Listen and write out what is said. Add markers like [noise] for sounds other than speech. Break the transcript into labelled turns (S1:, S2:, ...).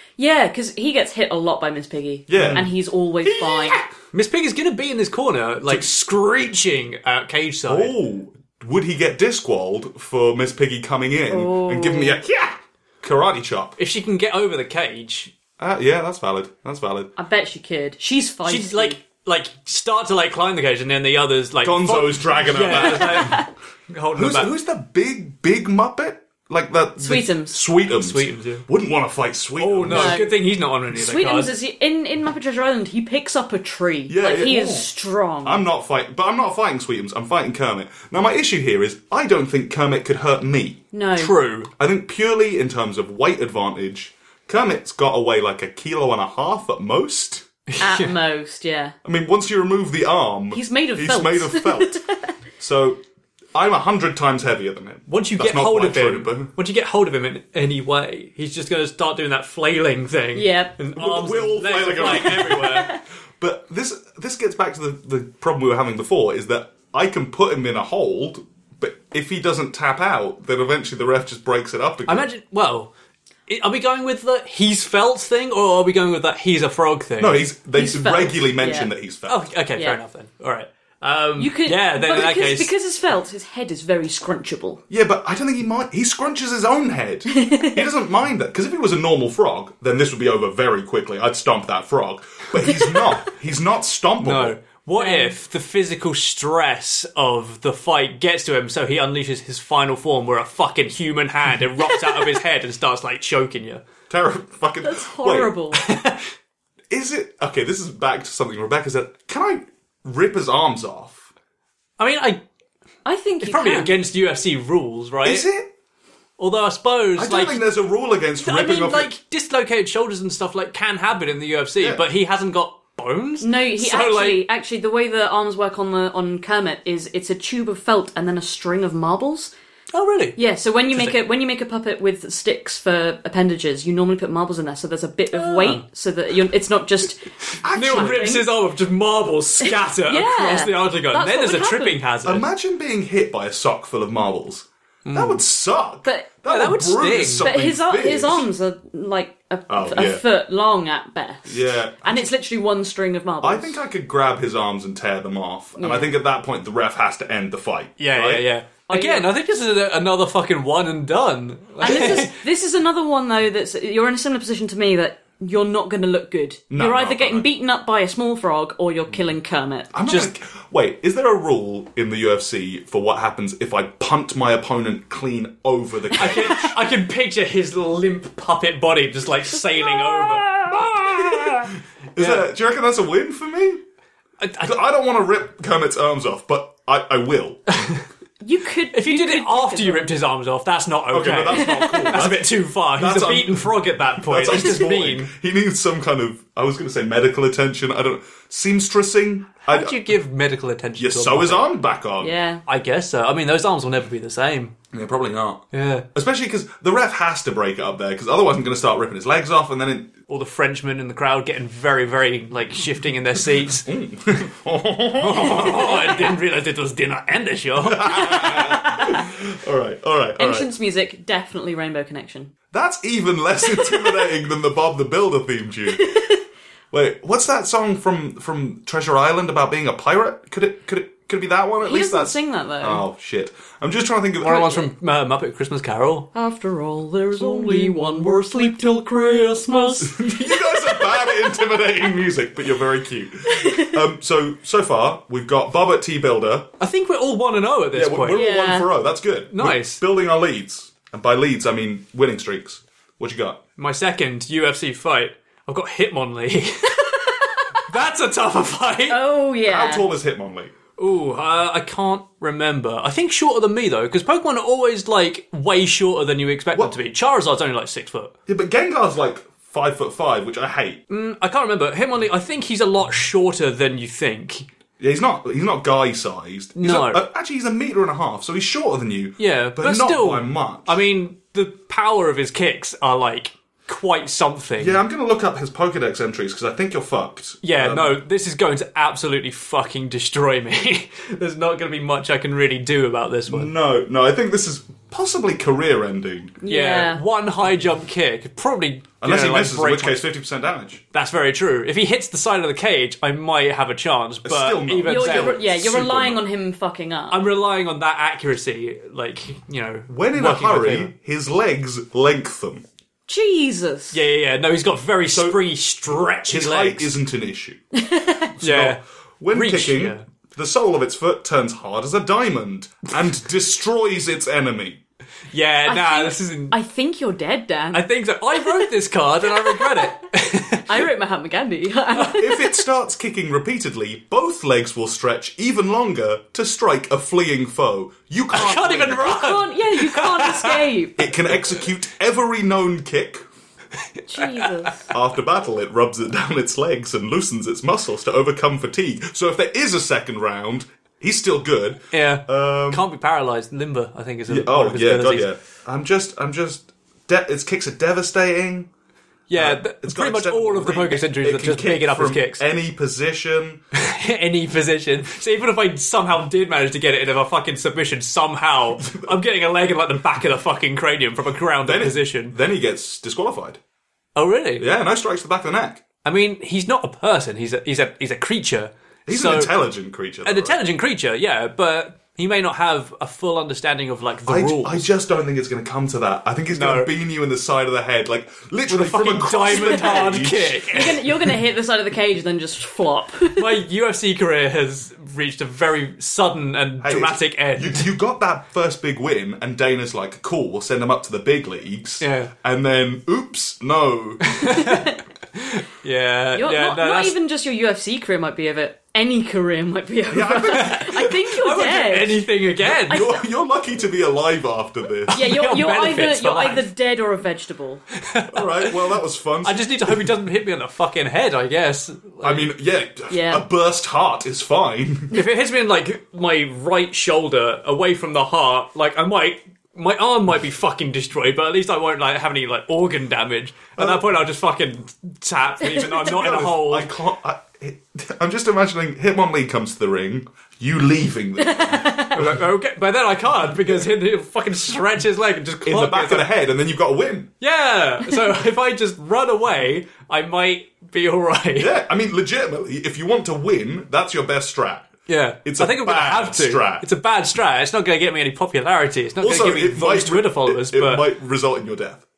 S1: Yeah, because he gets hit a lot by Miss Piggy.
S2: Yeah.
S1: and he's always fine.
S3: Miss Pig is going to be in this corner, like screeching at cage side.
S2: Oh, would he get disqualled for Miss Piggy coming in and giving me a
S3: Oh.
S2: yeah karate chop?
S3: If she can get over the cage,
S2: Ah, yeah, that's valid. That's valid.
S1: I bet she could. She's feisty.
S3: she's like like start to like climb the cage, and then the others like
S2: Gonzo's dragging her back.
S3: yeah, like, [laughs] holding
S2: Who's,
S3: her back.
S2: who's the big big Muppet? Like that
S1: Sweetums.
S2: Sweetums.
S3: Sweetums, yeah.
S2: Wouldn't want to fight Sweetums.
S3: Oh no!
S1: No.
S3: Good thing he's not on any of the
S1: Sweetums
S3: cards.
S1: is in in Muppet Treasure Island. He picks up a tree.
S2: Yeah,
S1: like
S2: yeah.
S1: he
S2: Ooh.
S1: is strong.
S2: I'm not fighting, but I'm not fighting Sweetums. I'm fighting Kermit. Now my issue here is I don't think Kermit could hurt me.
S1: no,
S3: True.
S2: I think purely in terms of weight advantage, Kermit's got away like a kilo and a half at most. [laughs]
S1: at most, yeah.
S2: I mean, once you remove the arm,
S1: He's made of
S2: he's
S1: felt.
S2: made of
S1: [laughs]
S2: felt. so I'm a hundred times heavier than him.
S3: Once you
S2: That's
S3: get
S2: not
S3: hold
S2: quite
S3: of
S2: true,
S3: him,
S2: but-
S3: once you get hold of him in any way, he's just going to start doing that flailing thing.
S1: Yep.
S3: and arms
S2: we're all
S3: and legs
S2: flailing
S3: flying
S2: around. [laughs]
S3: everywhere.
S2: But this this gets back to the, the problem we were having before is that I can put him in a hold, but if he doesn't tap out, then eventually the ref just breaks it up again.
S3: I imagine. Well, i- are we going with the he's felt thing, or are we going with that he's a frog thing?
S2: no, he's they
S1: He's felt,
S2: regularly mention
S1: yeah.
S2: that he's
S3: Oh,
S2: felt.
S3: okay,
S1: Yeah.
S3: fair enough then. All right. Um,
S1: You could,
S3: yeah. Then
S1: but
S3: in that
S1: because,
S3: case,
S1: because it's felt, his head is very scrunchable.
S2: Yeah, but I don't think he mind. He scrunches his own head. he doesn't mind that because if he was a normal frog, then this would be over very quickly. I'd stomp that frog, but he's not. he's not stompable.
S3: no. What
S1: Um,
S3: if the physical stress of the fight gets to him, so he unleashes his final form, where a fucking human hand erupts out of his head and starts like choking you?
S2: Terror fucking. That's [laughs]
S1: Horrible.
S2: is it okay? This is back to something Rebecca said. Can I rip his arms off?
S3: I mean, I
S1: I think you
S3: probably
S1: can.
S3: against UFC rules, right?
S2: Is it?
S3: Although I suppose
S2: I don't
S3: like
S2: think there's a rule against
S3: I
S2: ripping
S3: mean,
S2: off.
S3: like dislocated shoulders and stuff like can happen in the UFC,
S2: Yeah.
S3: but he hasn't got bones.
S1: No, he
S3: So,
S1: actually,
S3: like,
S1: actually, the way the arms work on the on Kermit is it's a tube of felt and then a string of marbles.
S3: oh really?
S1: Yeah, so when you make a
S3: Interesting.
S1: when you make a puppet with sticks for appendages, you normally put marbles in there, so there's a bit
S3: Ah.
S1: of weight, so that you're, it's not just
S3: Neil
S2: Actually,
S3: rips his arm off, just marbles scatter
S1: [laughs] Yeah.
S3: across the octagon.
S1: That's
S3: Then
S1: what
S3: there's a
S1: would happen.
S3: tripping hazard.
S2: imagine being hit by a sock full of marbles. That would suck.
S1: But-
S2: that,
S3: that
S2: would bruise
S3: would sting.
S2: something.
S1: But his ar- his
S2: fierce.
S1: arms are like a,
S2: Oh,
S1: a
S2: yeah.
S1: foot long at best.
S2: Yeah.
S1: and it's literally one string of marbles.
S2: I think I could grab his arms and tear them off, and I
S1: Yeah.
S2: think at that point the ref has to end the fight.
S3: yeah,
S2: right?
S3: yeah, yeah. Again,
S1: yeah.
S3: I think this is a, another fucking one and done. Like,
S1: and this
S2: [laughs]
S1: is this is another one though that's you're in a similar position to me that you're not going to look good. you're
S2: no,
S1: either getting
S2: no.
S1: beaten up by a small frog or you're killing Kermit.
S2: I'm not
S3: Just-
S2: gonna- wait. Is there a rule in the UFC for what happens if I punt my opponent clean over the cage?
S3: I can picture his limp puppet body just like "Ah!" sailing over.
S2: Is that, do you reckon that's a win for me?
S3: I- I-
S2: I don't want to rip Kermit's arms off, but I, I
S3: [laughs]
S2: will. Okay,
S1: You could
S3: if you, did it
S1: could-
S3: after you ripped his arms off, that's not okay.
S2: but
S3: [laughs]
S2: that's not cool.
S3: That's a bit too far. He's
S2: that's
S3: a
S2: un-
S3: beaten frog at that point.
S2: That's
S3: That's just
S2: unsporting.
S3: mean.
S2: He needs some kind of I was going to say medical attention. I don't seamstressing. I,
S3: How do you give medical attention?
S2: you
S3: to a
S2: sew his
S3: puppet?
S2: arm back on.
S1: yeah.
S3: I guess so. I mean, those arms will never be the same.
S2: yeah probably not.
S3: Yeah.
S2: Especially because the ref has to break it up there, because otherwise I'm going to start ripping his legs off, and then it,
S3: All the Frenchmen in the crowd getting very, very like shifting in their seats. oh, I didn't realize it was dinner and a show.
S2: all right, all right, all right.
S1: Entrance music definitely Rainbow Connection.
S2: That's even
S1: [laughs]
S2: less intimidating than the Bob the Builder theme tune. Wait, what's that song from from Treasure Island about being a pirate? Could it could it could it be that one? At
S1: He
S2: least
S1: doesn't
S2: that's
S1: sing that though.
S2: oh shit. I'm just trying to think of
S3: One of the ones from uh, Muppet Christmas Carol.
S1: After all, there's only one more sleep till Christmas.
S2: you guys are bad at intimidating music, but you're very cute. Um, so so far we've got Bob at T Builder.
S3: I think we're all one and zero at this
S2: Yeah, we're,
S3: point.
S2: we're all one
S1: Yeah.
S2: for oh. That's good. We're
S3: Nice.
S2: building our leads, and by leads I mean winning streaks. What you got?
S3: My second UFC fight, I've
S2: [laughs]
S3: got Hitmonlee. That's a tougher fight.
S2: Uh,
S1: oh yeah.
S2: How tall is Hitmonlee?
S3: Ooh, uh, I can't remember. I think shorter than me though, because Pokemon are always like way shorter than you expect
S2: What?
S3: them to be. Charizard's only like six foot.
S2: Yeah, but Gengar's like five foot five, which I hate.
S3: I can't remember. Hitmonlee, I think he's a lot shorter than you think.
S2: Yeah, he's not. He's not guy sized.
S3: No.
S2: actually, he's a meter and a half, so he's shorter than you.
S3: Yeah,
S2: but,
S3: but
S2: not
S3: still-
S2: by much.
S3: I mean, the power of his kicks are like quite something.
S2: Yeah, I'm going to look up his Pokedex entries because I think you're fucked.
S3: Yeah,
S2: Um,
S3: no, this is going to absolutely fucking destroy me. [laughs] There's not going to be much I can really do about this one.
S2: No, no, I think this is possibly career ending.
S3: Yeah,
S1: Yeah.
S3: one high jump kick probably.
S2: Unless
S3: you
S2: he
S3: know, like,
S2: misses, in
S3: break
S2: which
S3: my-
S2: case 50% damage.
S3: that's very true. If he hits the side of the cage, I might have a chance. But
S2: still not.
S3: even
S1: You're,
S3: then,
S1: you're, yeah, you're
S2: Super
S1: relying
S2: nut.
S1: on him fucking up.
S3: I'm relying on that accuracy. Like you know,
S2: When in a
S3: working in my favour.
S2: hurry, his legs lengthen.
S1: Jesus.
S3: Yeah, yeah, yeah. No, he's got very springy, stretchy
S2: His height
S3: legs.
S2: isn't an
S3: [laughs]
S2: issue.
S3: yeah,
S2: When
S3: Reach,
S2: kicking,
S3: yeah.
S2: the sole of its foot turns hard as a diamond
S3: [laughs]
S2: and destroys its enemy.
S3: yeah.
S1: I
S3: Nah,
S1: think-
S3: this isn't.
S1: I think you're dead, Dan.
S3: I
S1: I,
S3: think so. I wrote this card and I regret
S1: [laughs]
S3: it.
S1: wrote Mahatma Gandhi. [laughs]
S2: If it starts kicking repeatedly, both legs will stretch even longer to strike a fleeing foe. You can't,
S3: I [laughs] can't even
S2: win.
S3: run.
S1: Can't- yeah,
S3: [laughs]
S1: you can't escape.
S2: It can execute every known kick.
S1: Jesus.
S2: After battle, it rubs it down its legs and loosens its muscles to overcome fatigue. So if there is a second round, he's still good.
S3: Yeah,
S2: Um,
S3: can't be paralyzed. Limber, I think is. A, one
S2: Oh
S3: of his
S2: yeah, god
S3: abilities.
S2: yeah. I'm just, I'm just. De- its kicks are devastating.
S3: Yeah,
S2: Uh,
S3: th-
S2: it's got
S3: pretty much
S2: extended
S3: all of the
S2: reach.
S3: focus injuries
S2: It
S3: are
S2: can
S3: just
S2: kick
S3: picking up his
S2: from
S3: kicks.
S2: Any position.
S3: Any position. So even if I somehow did manage to get it in a fucking submission, somehow I'm getting a leg in like the back of the fucking cranium from a ground up
S2: Then it-
S3: position.
S2: Then he gets disqualified.
S3: oh really?
S2: Yeah, no strikes to the back of the neck.
S3: I mean, he's not a person. He's a he's a he's a creature.
S2: He's
S3: So-
S2: an intelligent creature.
S3: an
S2: though, right?
S3: intelligent creature. Yeah, but he may not have a full understanding of like the
S2: I,
S3: rules.
S2: I just don't think it's going to come to that. I think it's
S3: No.
S2: going to beam you in the side of the head, like literally
S3: a
S2: from
S3: fucking
S2: across the
S3: diamond hard
S2: cage. [laughs]
S3: kick.
S1: You're gonna, you're gonna hit the side of the cage and then
S3: [laughs]
S1: just flop.
S3: My UFC career has reached a very sudden and
S2: Hey,
S3: dramatic
S2: it's-
S3: end.
S2: You, you got that first big win, and Dana's like, "Cool, we'll send him up to the big leagues."
S3: Yeah.
S2: and then, oops, no.
S3: yeah,
S1: You're,
S3: yeah,
S1: not
S3: no,
S1: not
S3: that's-
S1: even just your UFC career might be over. Any career might be over.
S2: I
S1: [laughs] I think you're
S3: I won't do
S1: dead.
S3: anything again.
S2: You're, you're lucky to be alive after this.
S1: yeah, you're,
S3: Your
S1: you're either
S3: benefits for
S1: you're
S3: life.
S1: either dead or a vegetable.
S2: All right, well, that was fun.
S3: I just need to hope he doesn't hit me on the fucking head. I guess
S2: I mean, yeah,
S1: Yeah.
S2: a burst heart is fine.
S3: if it hits me in like my right shoulder, away from the heart, like I might. My arm might be fucking destroyed, but at least I won't like have any like organ damage. At that point, I'll just fucking
S2: [laughs]
S3: tap, even though I'm [laughs] not in a hole.
S2: I can't. I, I'm just imagining Hitmonlee comes to the ring, you leaving
S3: [laughs]
S2: them
S3: Like, okay, but then I can't because he, he fucking stretch his leg and just
S2: in
S3: clog
S2: the back
S3: it.
S2: of the head, and then you've got a win.
S3: Yeah. So [laughs] if I just run away, I might be all right. [laughs] Yeah.
S2: Yeah, I mean, legitimately, if you want to win, that's your best strat. It's
S3: I
S2: a
S3: think I'm gonna
S2: bad
S3: have to.
S2: strat.
S3: It's a bad strat. It's not going to get me any popularity. It's not going to
S2: Also,
S3: get me
S2: it
S3: Vice
S2: might
S3: Twitter followers,
S2: it, it
S3: but
S2: might result in your death.